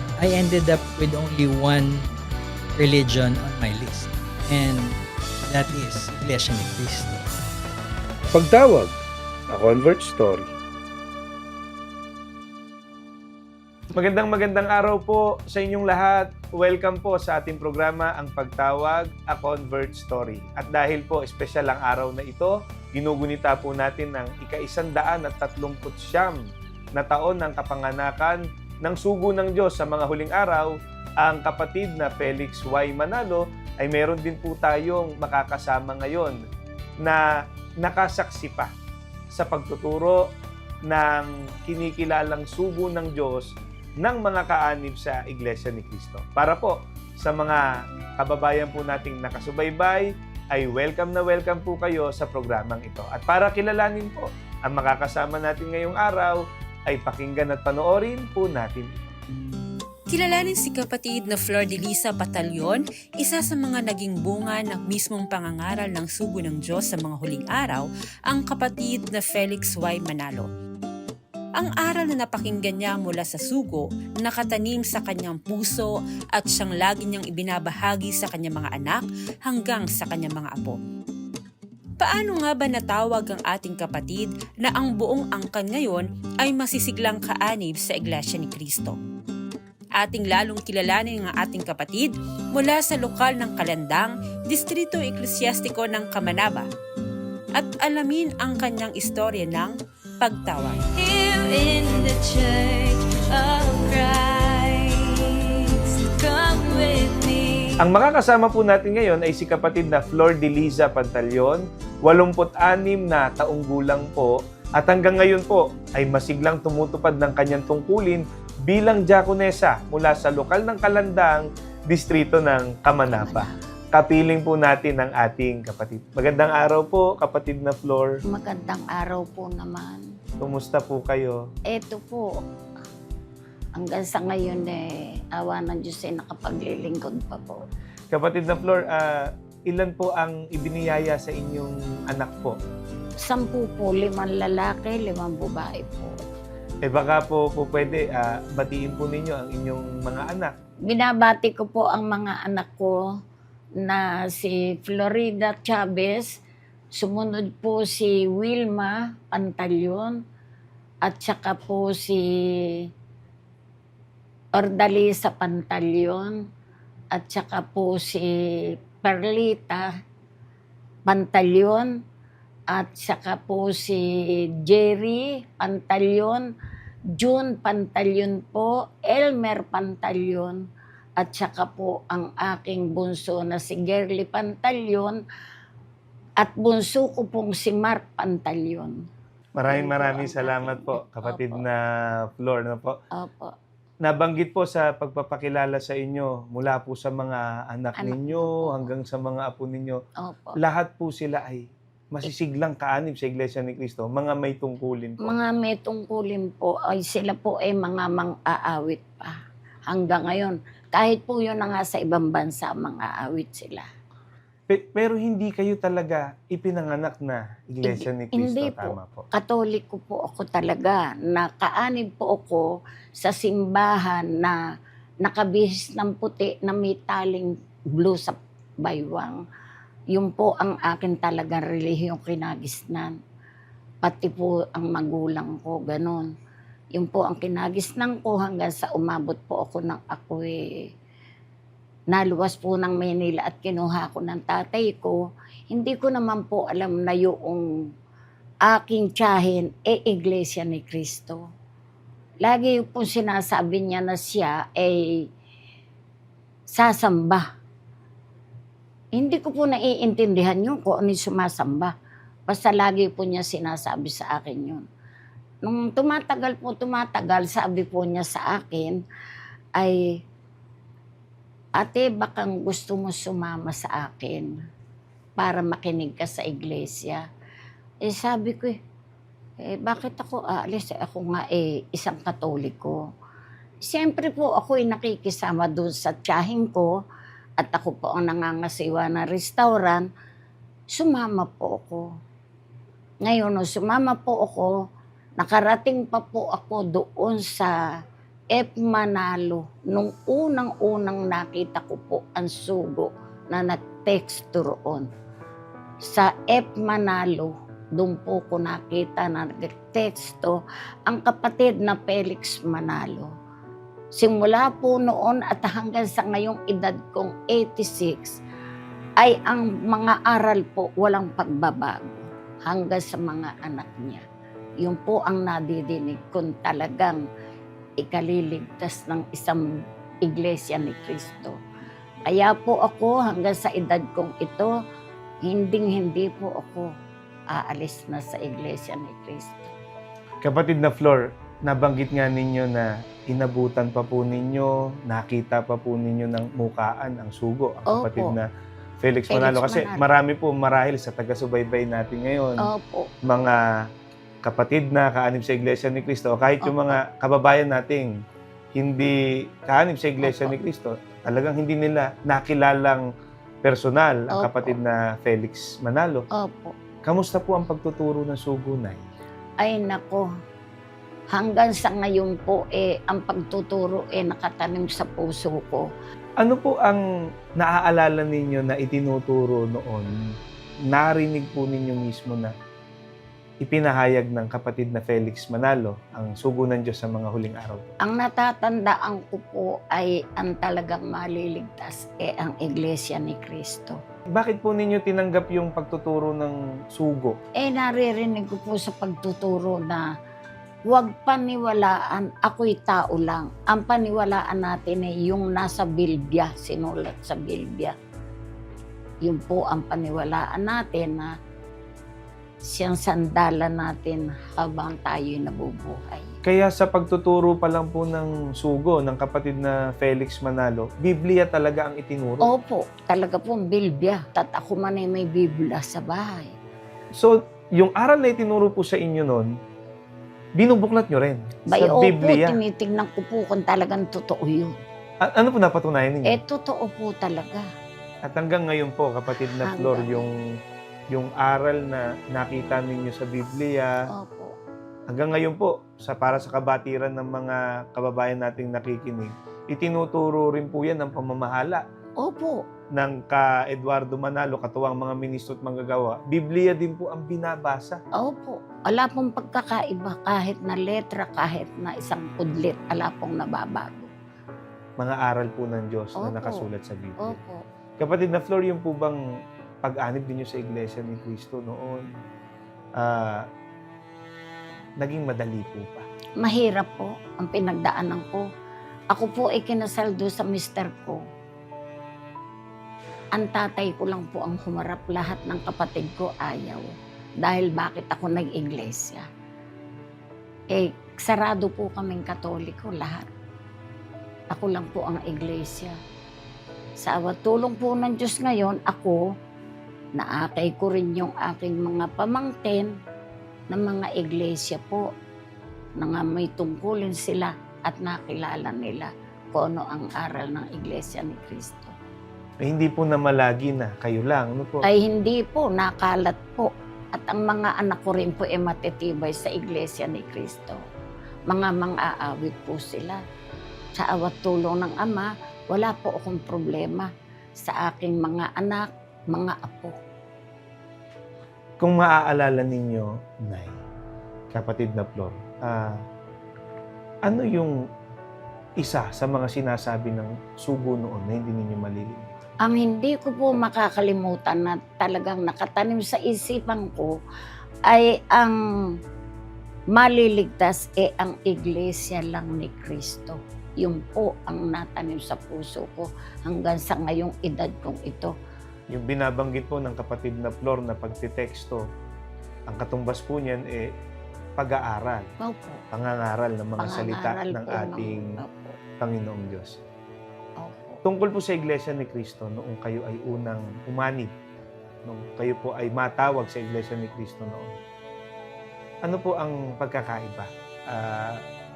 I ended up with only one religion on my list. And that is Iglesia ni Cristo. Pagtawag, a convert story. Magandang magandang araw po sa inyong lahat. Welcome po sa ating programa ang Pagtawag, A Convert Story. At dahil po espesyal ang araw na ito, ginugunita po natin ng ika-isandaan at tatlumput siyam na taon ng kapanganakan ng sugo ng Diyos sa mga huling araw, ang kapatid na Felix Y. Manalo ay meron din po tayong makakasama ngayon na nakasaksi pa sa pagtuturo ng kinikilalang sugo ng Diyos ng mga kaanib sa Iglesia ni Cristo. Para po sa mga kababayan po nating nakasubaybay, ay welcome na welcome po kayo sa programang ito. At para kilalanin po ang makakasama natin ngayong araw, ay pakinggan at panoorin po natin Kilalanin si kapatid na Flor de Lisa Batalyon, isa sa mga naging bunga ng mismong pangangaral ng sugo ng Diyos sa mga huling araw, ang kapatid na Felix Y. Manalo. Ang aral na napakinggan niya mula sa sugo, nakatanim sa kanyang puso at siyang lagi niyang ibinabahagi sa kanyang mga anak hanggang sa kanyang mga apo. Paano nga ba natawag ang ating kapatid na ang buong angkan ngayon ay masisiglang kaanib sa Iglesia ni Cristo? ating lalong kilalanin ang ating kapatid mula sa lokal ng Kalandang, Distrito Eklesyastiko ng Kamanaba at alamin ang kanyang istorya ng pagtawag. Here in the church of Christ, come with me. Ang makakasama po natin ngayon ay si kapatid na Flor de Liza Pantalyon, 86 na taong gulang po at hanggang ngayon po ay masiglang tumutupad ng kanyang tungkulin bilang diakonesa mula sa lokal ng Kalandang, distrito ng Kamanapa. Kapiling po natin ang ating kapatid. Magandang araw po, kapatid na Flor. Magandang araw po naman. Kumusta po kayo? Eto po, hanggang sa ngayon eh, awa ng Diyos ay nakapaglilingkod pa po. Kapatid na Flor, ah, ilan po ang ibiniyaya sa inyong anak po? Sampu po, limang lalaki, limang babae po. Eh baka po, po pwede ah, batiin po ninyo ang inyong mga anak. Binabati ko po ang mga anak ko na si Florida Chavez, sumunod po si Wilma Pantalyon, at saka po si Ordalisa Pantalyon, at saka po si Perlita Pantalyon, at saka po si Jerry Pantalyon, June Pantalyon po, Elmer Pantalyon, at saka po ang aking bunso na si Gerly Pantalyon, at bunso ko pong si Mark Pantalyon. Maraming maraming salamat po, kapatid Opo. na Flor. Na po. Opo. Nabanggit po sa pagpapakilala sa inyo mula po sa mga anak, Anak ninyo po. hanggang sa mga apo ninyo. Opo. Lahat po sila ay masisiglang kaanib sa Iglesia ni Cristo, mga may tungkulin po. Mga may tungkulin po ay sila po ay mga mang-aawit pa hanggang ngayon. Kahit po yun na nga sa ibang bansa, mang-aawit sila. Pe- pero hindi kayo talaga ipinanganak na Iglesia ni Cristo, Hindi po. tama po. Katoliko po ako talaga. Nakaanib po ako sa simbahan na nakabihis ng puti na may taling blue sa baywang. Yun po ang akin talagang relihiyong kinagisnan. Pati po ang magulang ko, ganun. Yun po ang kinagisnan ko hanggang sa umabot po ako ng ako eh, naluwas po ng Manila at kinuha ko ng tatay ko. Hindi ko naman po alam na yung aking tiyahin e Iglesia ni Cristo. Lagi po sinasabi niya na siya ay sasamba. Hindi ko po naiintindihan yun kung ano sumasamba. Basta lagi po niya sinasabi sa akin yun. Nung tumatagal po, tumatagal, sabi po niya sa akin, ay, ate, bakang gusto mo sumama sa akin para makinig ka sa iglesia. Eh sabi ko, eh, eh bakit ako aalis? Eh, ako nga eh, isang katoliko. Siyempre po ako ay nakikisama doon sa tiyahin ko at ako po ang nangangasiwa ng restaurant. Sumama po ako. Ngayon, nung sumama po ako, nakarating pa po ako doon sa F. Manalo. Nung unang-unang nakita ko po ang sugo na nag-text roon. Sa F. Manalo, doon po ko nakita na nag-texto ang kapatid na Felix Manalo. Simula po noon at hanggang sa ngayong edad kong 86, ay ang mga aral po walang pagbabago hanggang sa mga anak niya. Yun po ang nadidinig kung talagang ikaliligtas ng isang iglesia ni Kristo. Kaya po ako hanggang sa edad kong ito, hinding-hindi po ako aalis na sa iglesia ni Kristo. Kapatid na Flor, nabanggit nga ninyo na inabutan pa po ninyo, nakita pa po ninyo ng mukaan ang sugo, ang Opo. kapatid na Felix, Felix Manalo. Kasi Manalo. marami po marahil sa taga-subaybay natin ngayon, Opo. mga kapatid na kaanib sa Iglesia ni Cristo, o kahit yung mga kababayan nating hindi kaanib sa Iglesia Opo. ni Cristo, talagang hindi nila nakilalang personal ang Opo. kapatid na Felix Manalo. Opo. Kamusta po ang pagtuturo ng sugo, Nay? Ay nako, hanggang sa ngayon po eh, ang pagtuturo eh nakatanim sa puso ko. Ano po ang naaalala ninyo na itinuturo noon? Narinig po ninyo mismo na ipinahayag ng kapatid na Felix Manalo ang sugo ng Diyos sa mga huling araw. Ang natatandaan ko po ay ang talagang maliligtas eh ang Iglesia ni Kristo. Bakit po ninyo tinanggap yung pagtuturo ng sugo? Eh naririnig ko po sa pagtuturo na huwag paniwalaan, ako'y tao lang. Ang paniwalaan natin ay yung nasa Bilbya, sinulat sa Bilbya. Yun po ang paniwalaan natin na siyang sandalan natin habang tayo'y nabubuhay. Kaya sa pagtuturo pa lang po ng sugo ng kapatid na Felix Manalo, Biblia talaga ang itinuro. Opo, talaga po Bilbya. Tat ako man ay may Biblia sa bahay. So, yung aral na itinuro po sa inyo noon, binubuklat nyo rin Bay, sa opo, Biblia. tinitingnan ko po kung talagang totoo yun. A- ano po napatunayan ninyo? Eh, totoo po talaga. At hanggang ngayon po, kapatid na Hanggang Flor, yung yung aral na nakita ninyo sa Biblia, Opo. hanggang ngayon po, sa para sa kabatiran ng mga kababayan nating nakikinig, itinuturo rin po yan ng pamamahala Opo. ng ka Eduardo Manalo, katuwang mga ministro at manggagawa. Biblia din po ang binabasa. Opo. Wala pong pagkakaiba kahit na letra, kahit na isang kudlit, wala pong nababago. Mga aral po ng Diyos Opo. na nakasulat sa Biblia. Opo. Kapatid na Flor, yung po bang pag-anib ninyo sa Iglesia ni Cristo noon, ah, naging madali po pa? Mahirap po ang pinagdaanan ko. Ako po ay kinasaldo sa mister ko. Ang tatay ko lang po ang humarap lahat ng kapatid ko ayaw. Dahil bakit ako nag-iglesia? Eh, sarado po kaming katoliko lahat. Ako lang po ang iglesia. Sa tulong po ng Diyos ngayon, ako, naakay ko rin yung aking mga pamangkin ng mga iglesia po na nga may tungkulin sila at nakilala nila kung ano ang aral ng Iglesia ni Kristo. Eh, hindi po na malagi na kayo lang. Ano po? Ay hindi po, nakalat po. At ang mga anak ko rin po ay matitibay sa Iglesia ni Kristo. Mga mang-aawit po sila. Sa awat tulong ng Ama, wala po akong problema sa aking mga anak, mga apo. Kung maaalala ninyo, Nay, kapatid na Flor, ah, ano yung isa sa mga sinasabi ng sugo noon na hindi ninyo malilimutan? Ang hindi ko po makakalimutan na talagang nakatanim sa isipan ko ay ang maliligtas e ang iglesia lang ni Kristo. Yun po ang natanim sa puso ko hanggang sa ngayong edad kong ito. Yung binabanggit po ng kapatid na Flor na pagtiteksto, ang katumbas po niyan eh pag-aaral, Opo. pangangaral ng mga salita Pangangaral ng po ating Opo. Panginoong Diyos. Opo. Tungkol po sa Iglesia ni Cristo, noong kayo ay unang umanib, noong kayo po ay matawag sa Iglesia ni Cristo noon, ano po ang pagkakaiba? Ah,